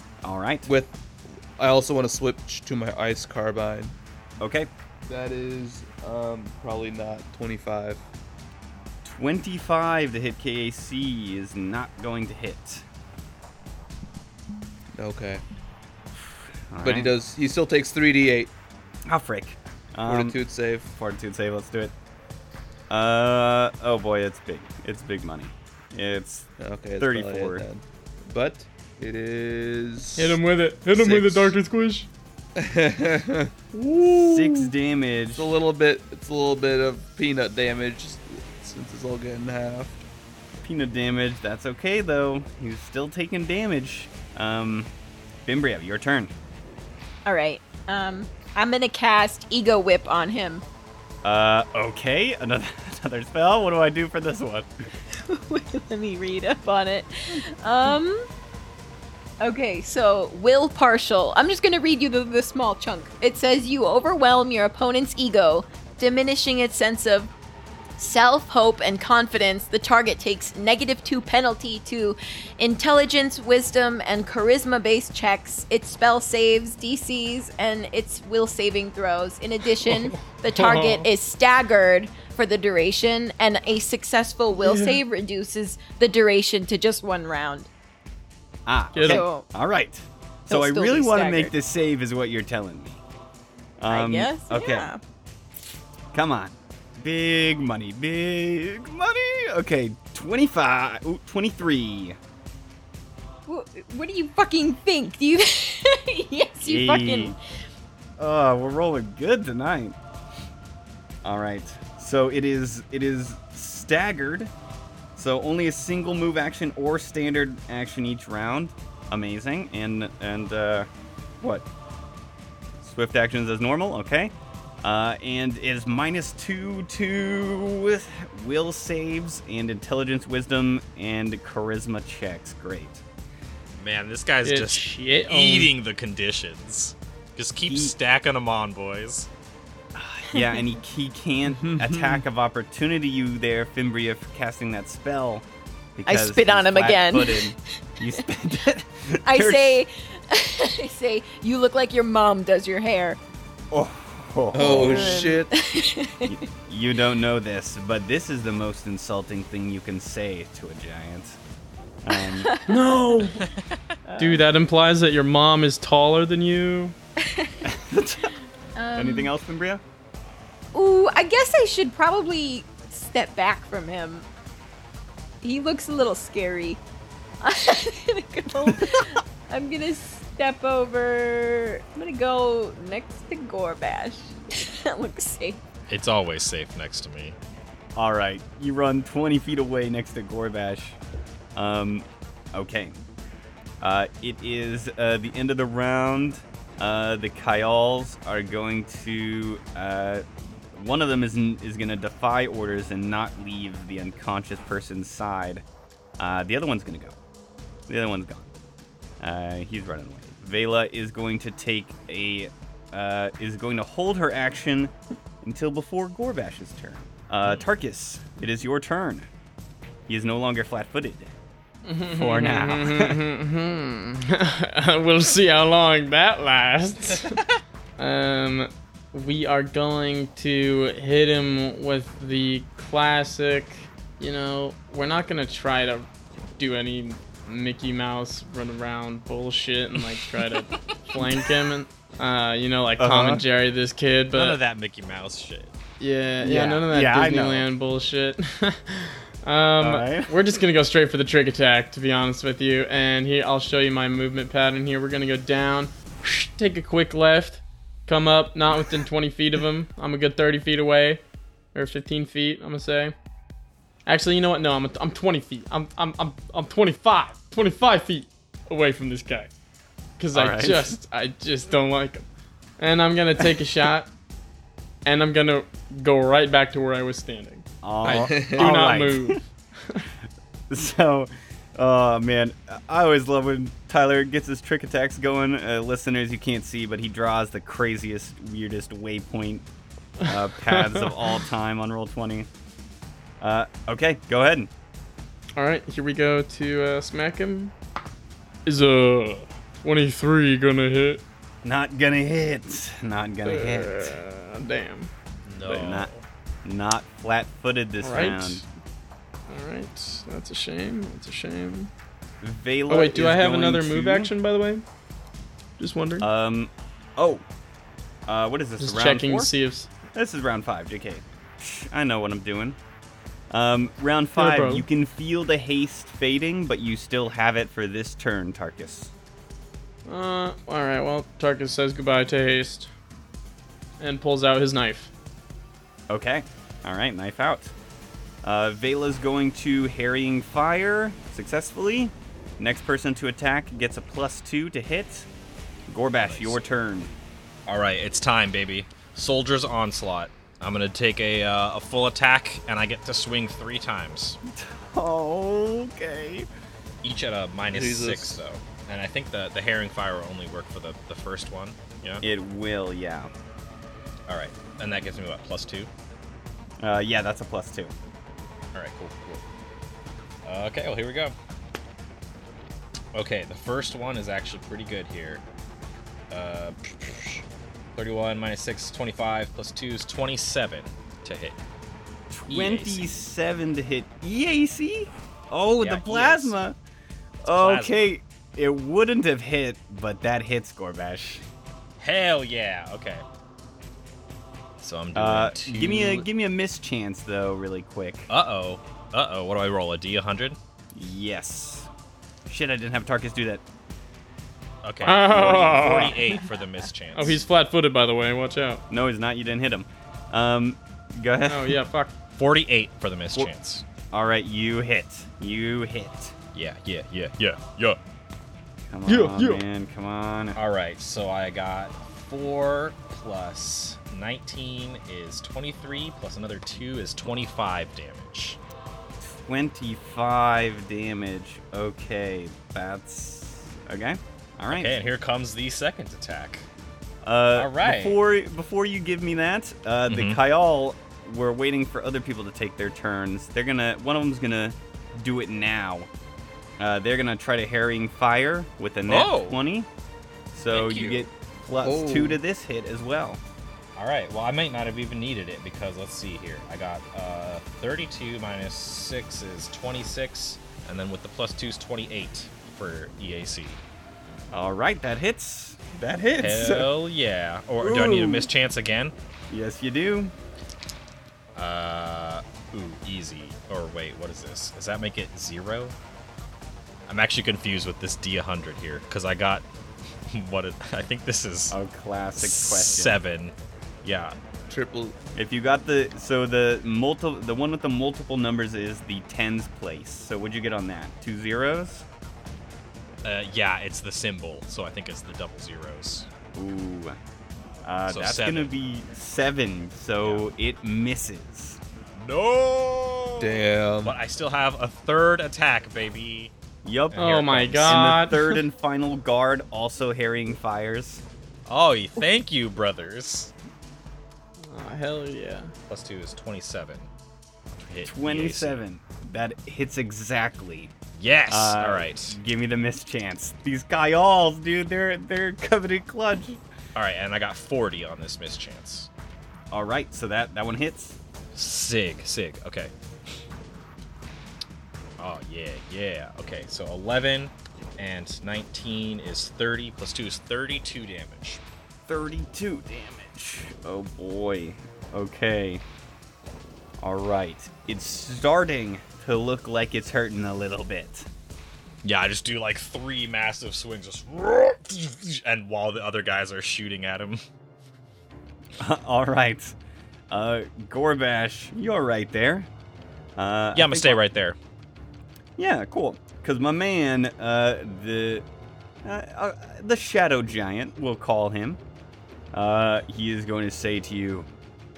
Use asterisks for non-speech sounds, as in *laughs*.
All right. with. I also want to switch to my ice carbine. Okay. That is um, probably not 25. 25 to hit KAC is not going to hit. Okay. All But he right. does. He still takes 3d8 Ah, frick. Um, fortitude save. Fortitude save. Let's do it. Uh oh boy, it's big. It's big money. It's Okay, it's 34. thirty-four. Then. But it is. Hit him *laughs* with it. Hit him with it, Six. Doctor Squish. it's six damage. a little bit. It's a little bit of peanut damage since it's all getting half. Peanut damage. That's okay though. He's still taking damage. Um, Bimbria, your turn. All right. Um, I'm gonna cast Ego Whip on him. Uh, okay, *laughs* another another spell. What do I do for this one? *laughs* Wait, Let me read up on it. Um. Okay, so will partial. I'm just gonna read you the, the small chunk. It says you overwhelm your opponent's ego, diminishing its sense of self, hope, and confidence. The target takes negative two penalty to intelligence, wisdom, and charisma based checks, its spell saves, DCs, and its will saving throws. In addition, the target is staggered for the duration, and a successful will save reduces the duration to just one round. Ah, Get him. So, all right. So He'll I still really be want to make staggered. this save, is what you're telling me. I Um, guess. Okay. Yeah. Come on. Big money, big money. Okay, 25, ooh, 23. What, what do you fucking think? Do you? *laughs* yes, you fucking. Yay. Oh, we're rolling good tonight. All right. So it is it is staggered. So only a single move action or standard action each round. Amazing. And and uh, what? Swift actions as normal. Okay. Uh, and is minus two to will saves and intelligence, wisdom, and charisma checks. Great. Man, this guy's Good just shit on- eating the conditions. Just keep Eat. stacking them on, boys. Yeah, and he, he can't attack of opportunity you there, Fimbria, for casting that spell. because spit on he's him again. flat-footed. *laughs* You spit. I There's- say, *laughs* I say, you look like your mom does your hair. Oh, Oh Um, shit. you, you don't know this, but this is the most insulting thing you can say to a giant. *laughs* Um, *laughs* No. Uh, Dude, that implies that your mom is taller than you. *laughs* Um, anything else, Fimbria? Ooh, I guess I should probably step back from him. He looks a little scary. I'm gonna go. I'm gonna step over. I'm gonna go next to Gorbash. *laughs* that looks *laughs* safe. It's always safe next to me. All right, you run 20 feet away next to Gorbash. Um, okay. Uh, it is uh, the end of the round. Uh, the Kyals are going to. Uh, one of them is, is going to defy orders and not leave the unconscious person's side. Uh, the other one's going to go. The other one's gone. Uh, he's running away. Vela is going to take a. Uh, is going to hold her action until before Gorbash's turn. Uh, Tarkus, it is your turn. He is no longer *laughs* flat footed. For now. we'll see how long that *laughs* lasts. um, we are going to hit him with the classic. You know, we're not gonna try to do any Mickey Mouse run around bullshit and like try *laughs* to flank him and uh, you know, like Tom Uh-huh. and Jerry this kid. But None of that Mickey Mouse shit. yeah, yeah, Yeah. none of that Yeah, I know. Disneyland bullshit. *laughs* um, Alright. We're just gonna go straight for the trick attack, to be honest with you. And here, I'll show you my movement pattern. Here, we're gonna go down, take a quick left, come up, not within 20 feet of him. I'm a good 30 feet away, or 15 feet, I'm gonna say. Actually, you know what? No, I'm, I'm 20 feet. I'm, I'm, I'm, I'm 25, 25 feet away from this guy, because I Alright. just, I just don't like him. And I'm gonna take *laughs* a shot and I'm gonna go right back to where I was standing. *laughs* All, Do all not right. move. *laughs* So, oh man, I always love when Tyler gets his trick attacks going. Uh, listeners, you can't see, but he draws the craziest, weirdest waypoint *laughs* uh, paths of all time on roll 20. Uh, okay, go ahead. All right, here we go to uh, smack him. Is a 23 gonna hit? Not gonna hit. Not gonna hit. Uh, damn. Not, not flat-footed this Uh, All right. round. All right, that's a shame. That's a shame. Vela Oh wait, do is I have going another move to- action by the way? Just wondering. Um, oh, uh, what is this? Just round checking four? to see if. This is round five, JK. Psh, I know what I'm doing. Um, round No five, problem. you can feel the haste fading, but you still have it for this turn, Tarkus. Uh, all right. Well, Tarkus says goodbye to haste, and pulls out his knife. Okay. All right, knife out. Uh, Vela's going to Harrying Fire successfully. Next person to attack gets a plus two to hit. Gorbash, Nice. your turn. All right, it's time, baby. Soldier's onslaught. I'm gonna take a uh, a full attack, and I get to swing three times, Okay. each at a minus Jesus. six though. And I think the the herring fire will only work for the the first one. Yeah. It will, yeah. All right, and that gives me what plus two. Uh, yeah, that's a plus two. All right, cool, cool. Uh, Okay, well here we go. Okay, the first one is actually pretty good here. Uh, 31 minus 6, 25 plus 2 is 27 to hit. 27 to hit EAC? Oh, with E Yeah, the plasma. plasma. Okay, it wouldn't have hit, but that hits Gorbash. Hell yeah. Okay. So I'm doing Uh, two. give me a give me a miss chance though, really quick. Uh oh. Uh oh. What do I roll? A D100? Yes. Shit, I didn't have Tarkus do that. Okay. Ah. *laughs* 40 48 for the miss chance. Oh, he's flat-footed by the way. Watch out. No, he's not. You didn't hit him. Um, go ahead. *laughs* Oh yeah, fuck. 48 for the miss Wha- chance. All right, you hit. You hit. Yeah, yeah, yeah, yeah, yeah. Come Yeah, on, yeah. man. Come on. All right, so I got four plus 19 is 23, plus another two is 25 damage. 25 damage. Okay, that's okay. All right. Okay, and here comes the second attack. Uh, All right. Before before you give me that, uh, the Mhm. Kayal were waiting for other people to take their turns. They're gonna one of them's gonna do it now. Uh, they're gonna try to harrying fire with a net Oh. twenty. So Thank you. you. get plus Oh. two to this hit as well. All right, well, I might not have even needed it because let's see here. I got uh, 32 minus 6 is 26, and then with the plus 2 is 28 for E EAC. All right, that hits. That hits. Hell yeah. Or do I need a miss chance again? *laughs* Yes, you do. Uh, ooh, easy. Or wait, what is this? Does that make it zero? I'm actually confused with this D100 here because I got *laughs* what it, I think this is Oh, classic question. seven. Yeah. Triple. If you got the so the multi the one with the multiple numbers is the tens place. So what'd you get on that? Two zeros. Uh, yeah, it's the symbol, so I think it's the double zeros. Ooh. Uh, So that's seven. gonna be seven. So it misses. No! Damn. But I still have a third attack, baby. Yup. And here Oh it my comes. And god. the *laughs* third *laughs* and final guard also harrying fires. Oh, thank you, brothers. Aw, Oh, hell *laughs* yeah. Plus two is 27. Hit EAC. Twenty-seven. That hits exactly. Yes! Uh, All right. Give me the miss chance. These Kayals, dude, they're they're coveted clutch. All right, and I got 40 on this mischance. All right, so that that one hits. Sig, Sig. Okay. Oh yeah, yeah. Okay, so 11 and 19 is 30 plus 2 is 32 damage. 32 damage. Oh boy. Okay. All right. It's starting to look like it's hurting a little bit. *laughs* Yeah, I just do like three massive swings just *laughs* and while the other guys are shooting at him. All right. Uh, Gorbash, you're right there. Uh, Yeah, I I'm gonna think- stay right there. Yeah, cool. Cause my man, uh, the uh, uh, the shadow giant, we'll call him. Uh, he is going to say to you,